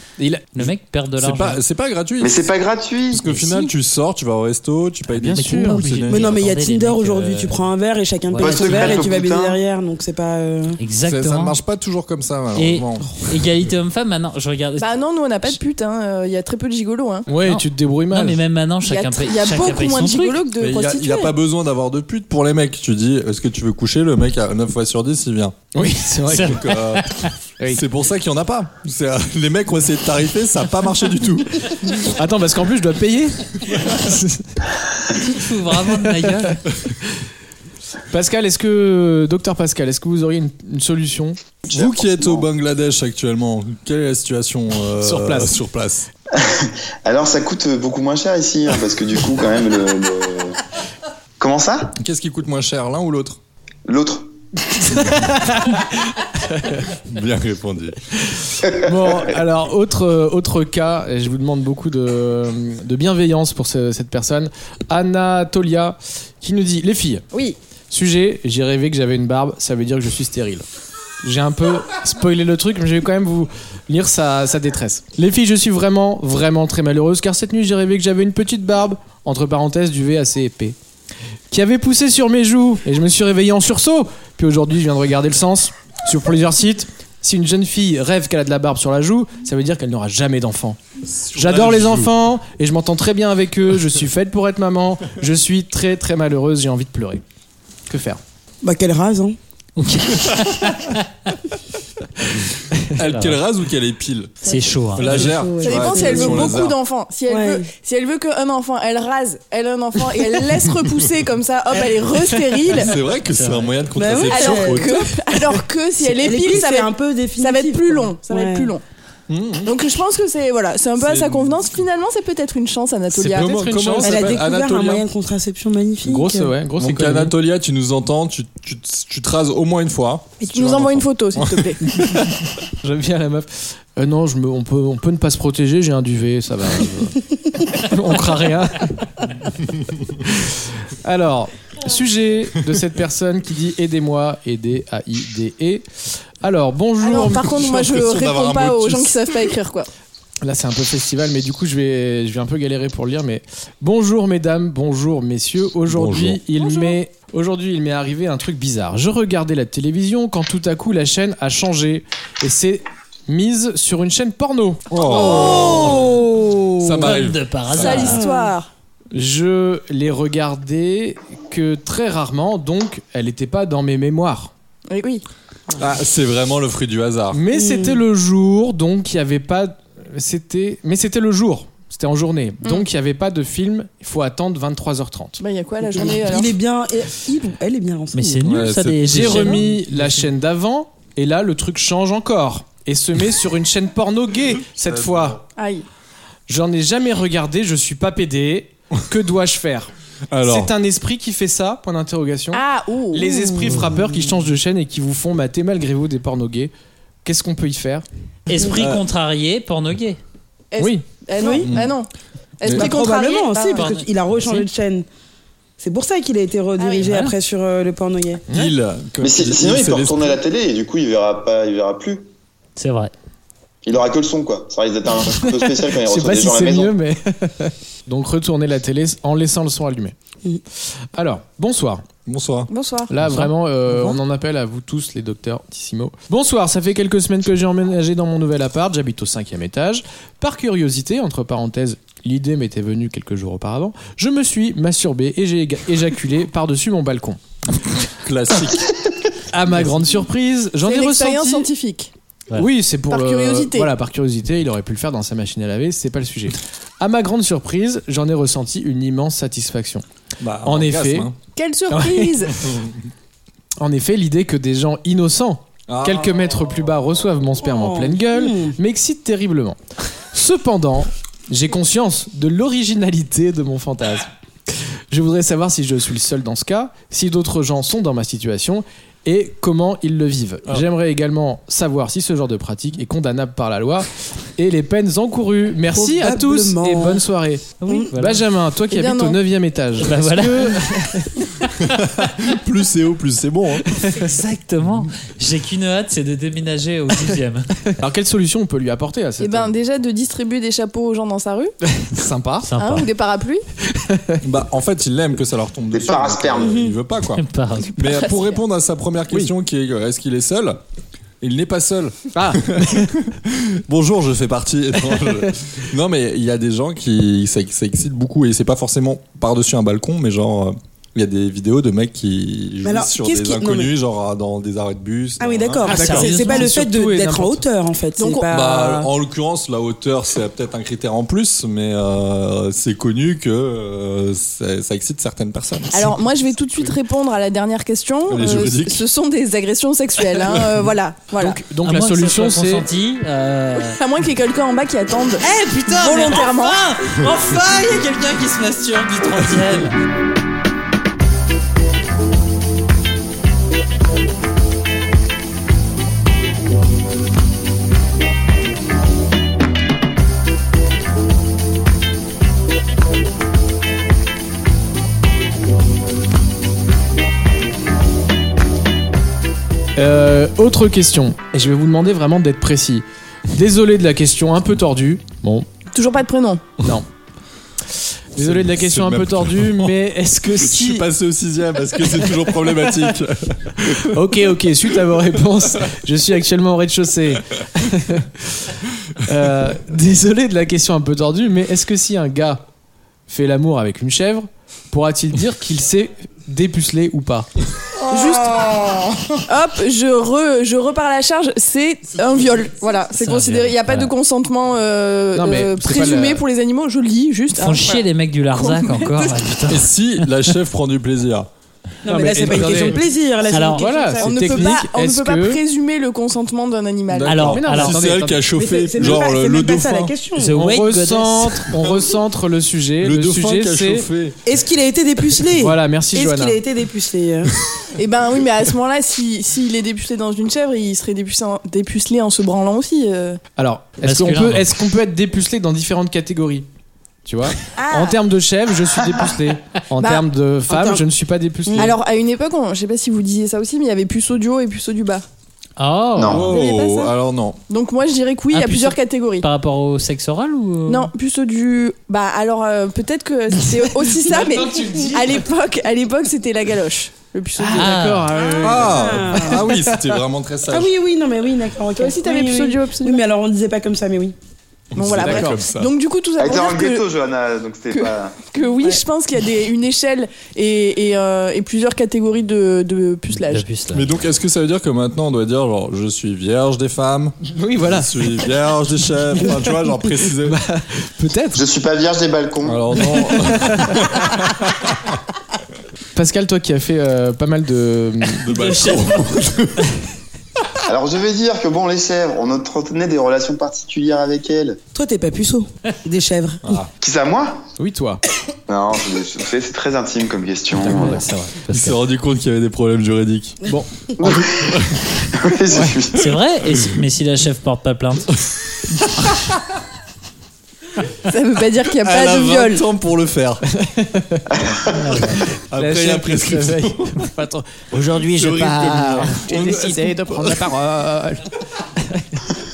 Et il a- Le mec perd de C'est l'argent. pas, c'est pas gratuit. Mais c'est pas gratuit. Parce qu'au Mais final, si. Ah, tu sors, tu vas au resto, tu payes Bien des sûr. sous, Pas c'est obligé. des- Mais non, mais il y a Attendez, les Tinder mecs, aujourd'hui, euh, tu prends un verre et chacun ouais. paye Bah, son c'est verre et gratuit tu au vas baiser putain. derrière, donc c'est pas. euh, Ça, ça Exactement. marche pas toujours comme ça, malheureusement. Égalité homme-femme, maintenant, je regarde. Bah non, nous on n'a pas de pute, hein. Euh, il y a très peu de gigolos. Hein. Ouais, Non. tu te débrouilles non, mal. mais même maintenant, Il y a, chacun tr- paye, il y a chacun beaucoup paye moins son de truc. gigolos que Mais de il y a- il prostituées. n'y a, pas besoin d'avoir de pute pour les mecs. Tu dis, est-ce que tu veux coucher Le mec, à 9 fois sur 10, il vient. Oui, c'est vrai. Ça- que- Donc, euh, Oui. C'est pour ça qu'il n'y en a pas. C'est, euh, les mecs ont essayé de tarifer, ça n'a pas marché du tout. Attends, parce qu'en plus, je dois payer. Tu te fous vraiment de ma gueule. Pascal, est-ce que. Docteur Pascal, est-ce que vous auriez une, une solution Vous qui êtes au Bangladesh actuellement, quelle est la situation euh, Sur place. sur place Alors ça coûte beaucoup moins cher ici, hein, parce que du coup, quand même, le. le- Comment ça Qu'est-ce qui coûte moins cher, l'un ou l'autre L'autre. Bien répondu. Bon, alors, autre, euh, autre cas, et je vous demande beaucoup de, de bienveillance pour ce- cette personne. Anatolia, qui nous dit Les filles, Oui. sujet, j'ai rêvé que j'avais une barbe, ça veut dire que je suis stérile. J'ai un peu spoilé le truc, mais je vais quand même vous lire sa, sa détresse. Les filles, je suis vraiment, vraiment très malheureuse, car cette nuit, j'ai rêvé que j'avais une petite barbe, entre parenthèses, du V assez épais, qui avait poussé sur mes joues, et je me suis réveillée en sursaut. Puis aujourd'hui, je viens de regarder le sens sur plusieurs sites. Si une jeune fille rêve qu'elle a de la barbe sur la joue, ça veut dire qu'elle n'aura jamais d'enfant. J'adore les enfants et je m'entends très bien avec eux. Je suis faite pour être maman. Je suis très très malheureuse. J'ai envie de pleurer. Que faire Bah, quelle rase, hein. Elle, qu'elle rase ou qu'elle épile C'est chaud. hein. La gère. chaud, ouais. Ça dépend si elle veut beaucoup d'enfants. Si elle Ouais. veut, si elle veut qu'un enfant, elle rase, elle a un enfant et elle laisse repousser comme ça, hop, elle est restérile. C'est vrai que c'est un moyen de Bah oui. contraception. Alors que, alors que si elle Elle épile, ça va, c'est être- un peu définitif. ça va être plus quoi. long. Ça va Ouais. être plus long. Mmh. Donc je pense que c'est voilà, c'est un peu à C'est- sa convenance. Finalement, c'est peut-être une chance, Anatolia. peut-être une chance. Elle a découvert un Anatolia. moyen de contraception magnifique. Grosse ouais, grosse Donc économie. Anatolia, tu nous entends, tu, tu, tu te rases au moins une fois. Et tu nous envoies une photo, s'il te plaît. J'aime bien la meuf. Euh, non, je me- on peut on peut ne pas se protéger. J'ai un duvet, ça va. euh, on craint rien. Alors, sujet de cette personne qui dit aidez-moi, aider A I D E. Alors bonjour. Alors, par contre, moi, je J'ai l'impression d'avoir réponds un pas mot de aux gens plus. qui savent pas écrire, quoi. Là, c'est un peu festival, mais du coup, je vais, je vais un peu galérer pour le lire. Mais bonjour, mesdames, bonjour, messieurs. Aujourd'hui, il m'est aujourd'hui, il m'est arrivé un truc bizarre. Je regardais la télévision quand tout à coup la chaîne a changé et s'est mise sur une chaîne porno. Oh, Oh. Ça Comme m'arrive. de Ah. par Ça, hasard. l'histoire. Je l'ai regardée que très rarement, donc elle n'était pas dans mes mémoires. Oui, oui. Ah, c'est vraiment le fruit du hasard. Mais c'était le jour, donc il n'y avait pas. C'était, mais c'était le jour. C'était en journée. Donc il n'y avait pas de film. Il faut attendre 23h30. Bah, il y a quoi la journée alors Il est bien. et- Il ou elle est bien Mais renseignée. c'est nul Ouais, ça c'est- des. des J'ai chaînes. remis la chaîne d'avant et là le truc change encore et se met sur une chaîne porno gay cette fois. Aïe. J'en ai jamais regardé, je suis pas PD. Que dois-je faire Alors, C'est un esprit qui fait ça Point d'interrogation. Ah, ouh. Les esprits frappeurs qui changent de chaîne et qui vous font mater malgré vous des pornos gays. Qu'est-ce qu'on peut y faire Esprit Ouais. contrarié, porno gay. Est-ce- Oui. Ah non, Mmh. Mm. ah non. Esprit Bah, contrarié. probablement, Ah, si, ouais. parce Pardon. qu'il a rechangé Si. de chaîne. C'est pour ça qu'il a été Ah redirigé voilà. après sur euh, le porno gay. il. comme Mais si- tu dis, sinon, il Euh, c'est peut l'esprit. retourner à la télé et du coup, il verra pas, il verra plus. C'est vrai. Il aura que le son, quoi. Ça risque d'être un peu spécial quand il Je sais reçoit pas des si gens à la c'est maison. mieux, mais. Donc retournez la télé en laissant le son allumé. Mhm. Alors, bonsoir. Bonsoir. Bonsoir. Là, Bonsoir. vraiment, euh, Bonsoir. on en appelle à vous tous, les docteurs Tissimo. Bonsoir, ça fait quelques semaines que j'ai emménagé dans mon nouvel appart, j'habite au cinquième étage. Par curiosité, entre parenthèses, l'idée m'était venue quelques jours auparavant, je me suis masturbé et j'ai éga- éjaculé par-dessus mon balcon. Classique. À ma grande surprise, j'en C'est ai une expérience ressenti... scientifique. Voilà. Oui, c'est pour Par le- curiosité. Voilà, par curiosité, il aurait pu le faire dans sa machine à laver, c'est pas le sujet. À ma grande surprise, j'en ai ressenti une immense satisfaction. Bah, En orgasme, effet. hein. Quelle surprise En effet, l'idée que des gens innocents, Ah. quelques mètres plus bas, reçoivent mon sperme en Oh. pleine gueule, Mmh. m'excite terriblement. Cependant, j'ai conscience de l'originalité de mon fantasme. Je voudrais savoir si je suis le seul dans ce cas, si d'autres gens sont dans ma situation, et comment ils le vivent. Ah. J'aimerais également savoir si ce genre de pratique est condamnable par la loi et les peines encourues. Merci à tous et Probablement. bonne soirée. Hmm. Oui, voilà. Benjamin, toi qui Eh bien, habites au non. 9 étage, Bah, est-ce voilà. que- Plus c'est haut, plus c'est bon. hein. Exactement. J'ai qu'une hâte, c'est de déménager au 12e. alors quelle solution on peut lui apporter à cette Et ben déjà de distribuer des chapeaux aux gens dans sa rue, sympa Sympa. hein, ou des parapluies. Bah, en fait, il aime que ça leur tombe Des dessus. paraspermes. donc, euh, Il veut pas, quoi. Par- Mais pour répondre à sa première question, qui est euh, est-ce qu'il est seul Il n'est pas seul. Ah. Bonjour, je fais partie. Non, je- non, mais il y a des gens qui ça, ça excite beaucoup et c'est pas forcément par-dessus un balcon, mais genre euh, il y a des vidéos de mecs qui jouent alors, sur qu'est-ce des qui- non, inconnus, mais- genre euh, dans des arrêts de bus. Ah oui, dans- d'accord. Ah, C'est- d'accord. c'est pas le C'est fait de- surtout et d'être en n'importe. hauteur, en fait. Donc C'est on- pas- Eh, Bah, en l'occurrence, la hauteur, c'est peut-être un critère en plus, mais euh, c'est connu que euh, ça, ça excite certaines personnes. Alors moi je vais tout de suite répondre à la dernière question. Euh, Les juridiques. ce sont des agressions sexuelles, hein, euh, voilà, voilà. donc, donc À la moins que ça solution soit c'est consenti, euh, À moins qu'il y ait quelqu'un en bas qui attende. Eh putain mais Volontairement. Enfin Enfin Il y a quelqu'un qui se masturbe du euh, 30 Euh, autre question et je vais vous demander vraiment d'être précis désolé de la question un peu tordue bon Toujours pas de prénom. non désolé de la C'est- question c'est ma un peu tordue préférence. mais est-ce que Je suis si passé au sixième parce que c'est toujours problématique. ok ok suite à vos réponses je suis actuellement au rez-de-chaussée Euh, désolé de la question un peu tordue mais est-ce que si un gars fait l'amour avec une chèvre pourra-t-il dire qu'il s'est dépucelé ou pas Oh. Juste. Hop, je, re- je repars à la charge. C'est un viol. Voilà, c'est un considéré. Il viol, n'y a pas voilà. de consentement euh, Non, mais euh, c'est pas présumé la- pour les animaux. Je lis juste. Ils hein, font chier voilà. les mecs du Larzac encore. là, putain. Et si la chef prend du plaisir Non, mais là, c'est pas une attendez. question de plaisir. Là, c'est Alors, une question- Voilà, ça. c'est On ne peut technique. pas, on ne Est-ce peut pas que- Bah. présumer le consentement d'un animal. D'accord. Alors, Mais non, alors si attendez, c'est elle qui a attendez. Mais chauffé, c'est- c'est même genre euh, pas- le, c'est le même pas ça dauphin. la question. The on Wake Goddess. recentre, on recentre le sujet. Le, Le, dauphin sujet, qui a c'est. chauffé. Est-ce qu'il a été dépucelé Voilà, merci Est-ce Johanna. qu'il a été dépucelé euh Et ben oui, mais à ce moment-là, si s'il est dépucelé dans une chèvre, il serait dépucelé en, dépucelé en se branlant aussi. euh. Alors, est-ce qu'on Masculin, peut, non. est qu'on peut être dépucelé dans différentes catégories Tu vois Ah. En termes de chèvre, je suis dépucelé. En Bah, termes de femme, termes- je ne suis pas dépucelé. Alors à une époque, on, je sais pas si vous disiez ça aussi, mais il y avait puceau du haut et puceau du bas. Oh Ah, Non. connaissez Oh, pas ça alors non. Donc moi, je dirais que oui, il Ah, y a puceau- plusieurs catégories. Par rapport au sexe oral ou Non, puceau du. Bah alors euh, peut-être que c'est aussi ça, mais Maintenant que tu le dis. à l'époque, à l'époque, c'était la galoche. Le puceau du haut. d'accord. euh, Ah, ah oui, c'était vraiment très sage. Ah oui, oui, non, mais oui, d'accord. ok. Toi aussi, t'avais Oui, puceau oui. du haut, puceau du bas. Oui, mais alors on disait pas comme ça, mais oui. Bon voilà, C'est bref. comme ça. Donc du coup, tout ça Elle pour était dans dire le que, ghetto, Johanna, donc c'était que- pas. que oui, je pense qu'il y a des, une échelle et, et, euh, et plusieurs catégories de, de pucelage. puce, là. Mais donc, est-ce que ça veut dire que maintenant on doit dire genre je suis vierge des femmes, Oui, voilà. Bah, je suis vierge des chefs, enfin, tu vois, genre préciser. Peut-être. Je suis pas vierge des balcons. Alors non, Pascal, toi qui as fait euh, pas mal de. de balcon. Alors je vais dire que bon, les chèvres, on entretenait des relations particulières avec elles. Toi, t'es pas puceau. Des chèvres. Qui ça, moi Oui, toi. Non, je- je- c'est c'est très intime comme question. Ouais, c'est vrai. Il s'est rendu compte qu'il y avait des problèmes juridiques. Bon, Oui, je suis- C'est vrai, et si- mais si la chef porte pas plainte, Ça veut pas dire qu'il y a pas Elle a de viol. 20 ans pour le faire. la Après, il y a chèvre qui se prescription. réveille. Pas trop. aujourd'hui je J'aurais pars. Ah, J'ai décidé de prendre la parole.